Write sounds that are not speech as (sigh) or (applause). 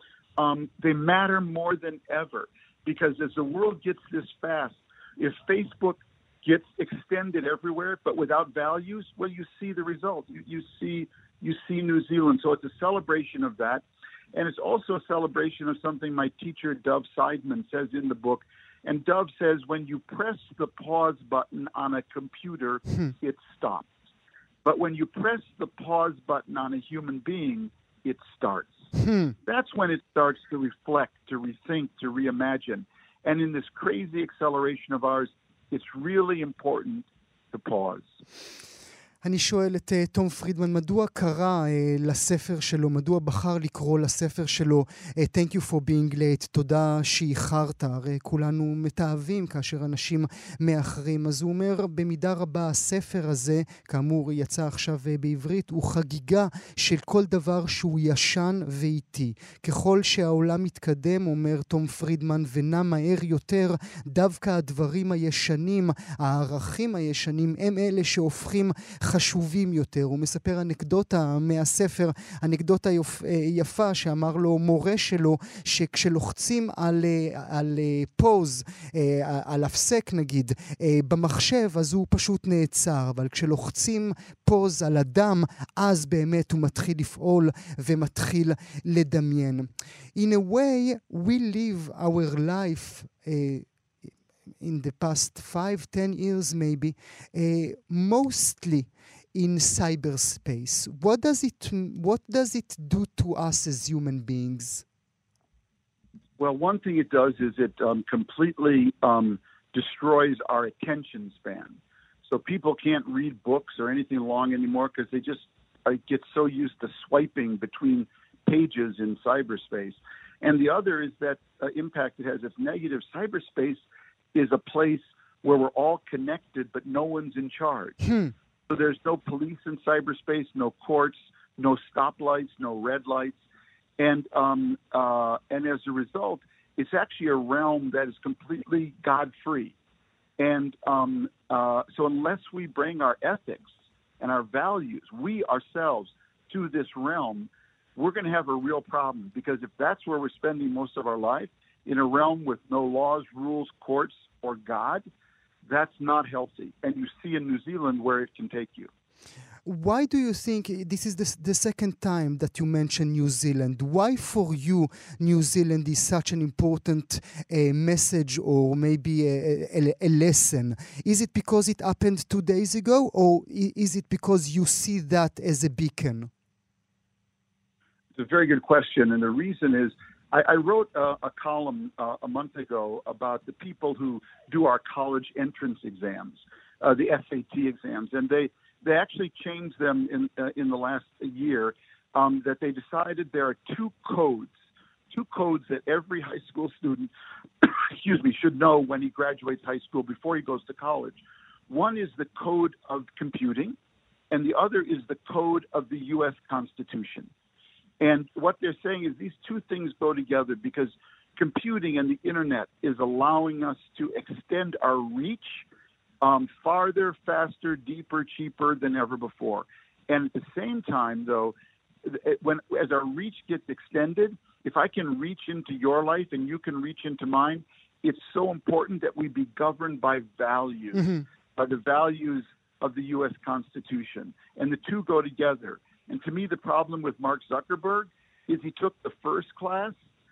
um, they matter more than ever because as the world gets this fast, if Facebook gets extended everywhere, but without values, well, you see the result. You, you see you see New Zealand. So it's a celebration of that. And it's also a celebration of something my teacher, Dov Seidman, says in the book. And Dov says when you press the pause button on a computer, hmm. it stops. But when you press the pause button on a human being, it starts. Hmm. That's when it starts to reflect, to rethink, to reimagine. And in this crazy acceleration of ours, it's really important to pause. אני שואל את uh, תום פרידמן, מדוע קרא uh, לספר שלו, מדוע בחר לקרוא לספר שלו uh, Thank you for being late, תודה שאיחרת, הרי כולנו מתעבים כאשר אנשים מאחרים. אז הוא אומר, במידה רבה הספר הזה, כאמור יצא עכשיו uh, בעברית, הוא חגיגה של כל דבר שהוא ישן ואיטי. ככל שהעולם מתקדם, אומר תום פרידמן, ונע מהר יותר, דווקא הדברים הישנים, הערכים הישנים, הם אלה שהופכים חשובים יותר. הוא מספר אנקדוטה מהספר, אנקדוטה יופ, אה, יפה שאמר לו מורה שלו, שכשלוחצים על, אה, על פוז, אה, על הפסק נגיד, במחשב, אז הוא פשוט נעצר, אבל כשלוחצים פוז על אדם, אז באמת הוא מתחיל לפעול ומתחיל לדמיין. In a way, we live our life uh, in the past five, ten years maybe, uh, mostly in cyberspace. What does it what does it do to us as human beings? Well, one thing it does is it um, completely um, destroys our attention span. So people can't read books or anything long anymore because they just uh, get so used to swiping between pages in cyberspace. And the other is that uh, impact it has its negative. Cyberspace is a place where we're all connected, but no one's in charge. Hmm. So there's no police in cyberspace, no courts, no stoplights, no red lights, and um, uh, and as a result, it's actually a realm that is completely God free. And um, uh, so unless we bring our ethics and our values, we ourselves, to this realm, we're going to have a real problem because if that's where we're spending most of our life, in a realm with no laws, rules, courts, or God, that's not healthy. And you see in New Zealand where it can take you. Why do you think this is the, the second time that you mention New Zealand? Why, for you, New Zealand is such an important uh, message or maybe a, a, a, lesson? Is it because it happened two days ago, or is it because you see that as a beacon? It's a very good question, and the reason is I, I wrote a, a column uh, a month ago about the people who do our college entrance exams, uh, the SAT exams, and they they actually changed them in uh, in the last year. Um, that they decided there are two codes, two codes that every high school student, (coughs) excuse me, should know when he graduates high school before he goes to college. One is the code of computing, and the other is the code of the U.S. Constitution. And what they're saying is these two things go together because computing and the internet is allowing us to extend our reach um, farther, faster, deeper, cheaper than ever before. And at the same time, though, when as our reach gets extended, if I can reach into your life and you can reach into mine, it's so important that we be governed by values, mm-hmm. by the values of the U.S. Constitution, and the two go together. And to me, the problem with Mark Zuckerberg is he took the first class,